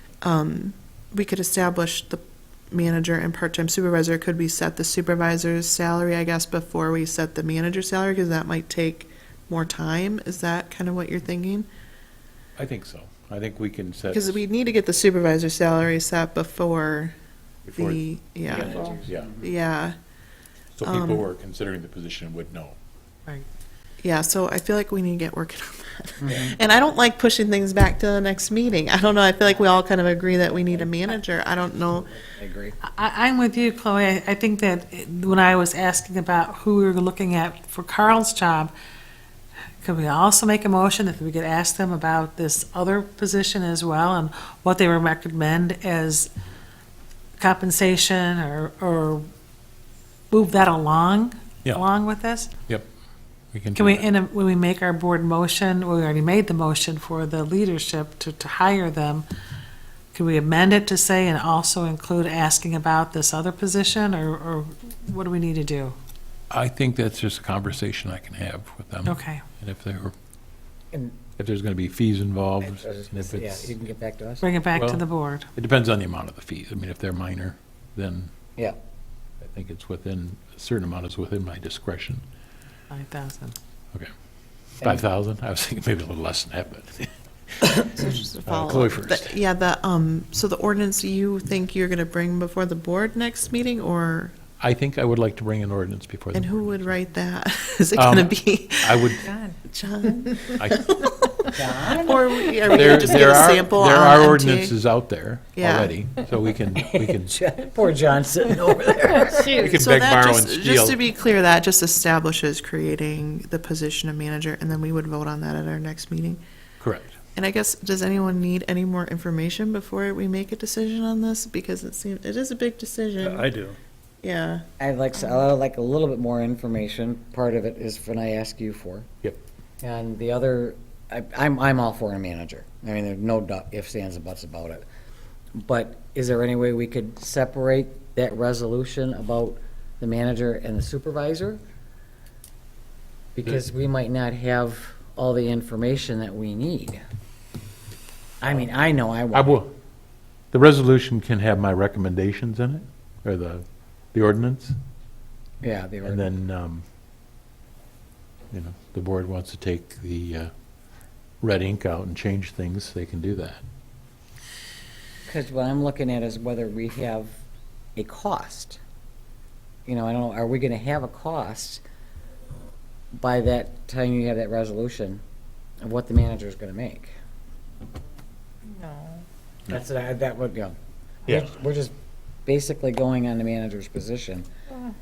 Um, we could establish the manager and part-time supervisor. Could we set the supervisor's salary, I guess, before we set the manager's salary? Because that might take more time. Is that kind of what you're thinking? I think so. I think we can set. Because we need to get the supervisor's salary set before before- the, yeah, Yeah, yeah. so people who are considering the position would know. Yeah, so I feel like we need to get working on Mm-hmm. that. And I don't like pushing things back to the next meeting. I don't know, I feel like we all kind of agree that we need a manager. I don't know. I agree. I, I'm with you, Chloe. I, I think that it- when I was asking about who we were looking at for Carl's job, could we also make a motion that we could ask them about this other position as well and what they would recommend as compensation or, or move that along, Yeah. along with this? We can. Can we, in a, when we make our board motion, we already made the motion for the leadership to, to hire them. Can we amend it to say and also include asking about this other position or, or what do we need to do? I think that's just a conversation I can have with them. Okay. And if there, And- if there's going to be fees I was involved, just and gonna if say, Yeah, it's, you it can get back to us. Bring it back to Well- the board. depends on the amount of the fees. I mean, if they're minor, then Yeah. I think it's within, a certain amount is within my discretion. Five thousand. Five thousand, I was thinking maybe a little less than that, but So just a Uh, Chloe follow-up. first. The- Yeah, the, um, so the ordinance you think you're gonna bring before the board next meeting, or, I think I would like to bring an ordinance before. the and who board. would write that? Is it Um, gonna be I would, John? I, Or we- are we There, gonna just get there a are, sample on there are MTA? ordinances out there Yeah. already, so we can, we can, Poor John sitting over there. we can So beg, that borrow, just- and Just to steal. be clear, that just establishes creating the position of manager, and then we would vote on that at our next meeting. Correct. And I guess, does anyone need any more information before we make a decision on this? Because it seems, it is a big decision. I do. Yeah, I'd like, to- I'd like a little bit more information. Part of it is when I ask you for. Yep. And the other, I, I'm, I'm all for a manager. I mean, there's no du- ifs, ands, and buts about it. But is there any way we could separate that resolution about the manager and the supervisor? Because we might not have all the information that we need. I mean, I know I I won't. will, the resolution can have my recommendations in it, or the, the ordinance, Yeah, they and were, then, um, you know, the board wants to take the, uh, red ink out and change things, they can do that. because what I'm looking at is whether we have a cost. You know, I don't know, are we gonna have a cost by that time you have that resolution of what the manager's gonna make? No. That's, I- that would, yeah. Yeah. We're just basically going on the manager's position.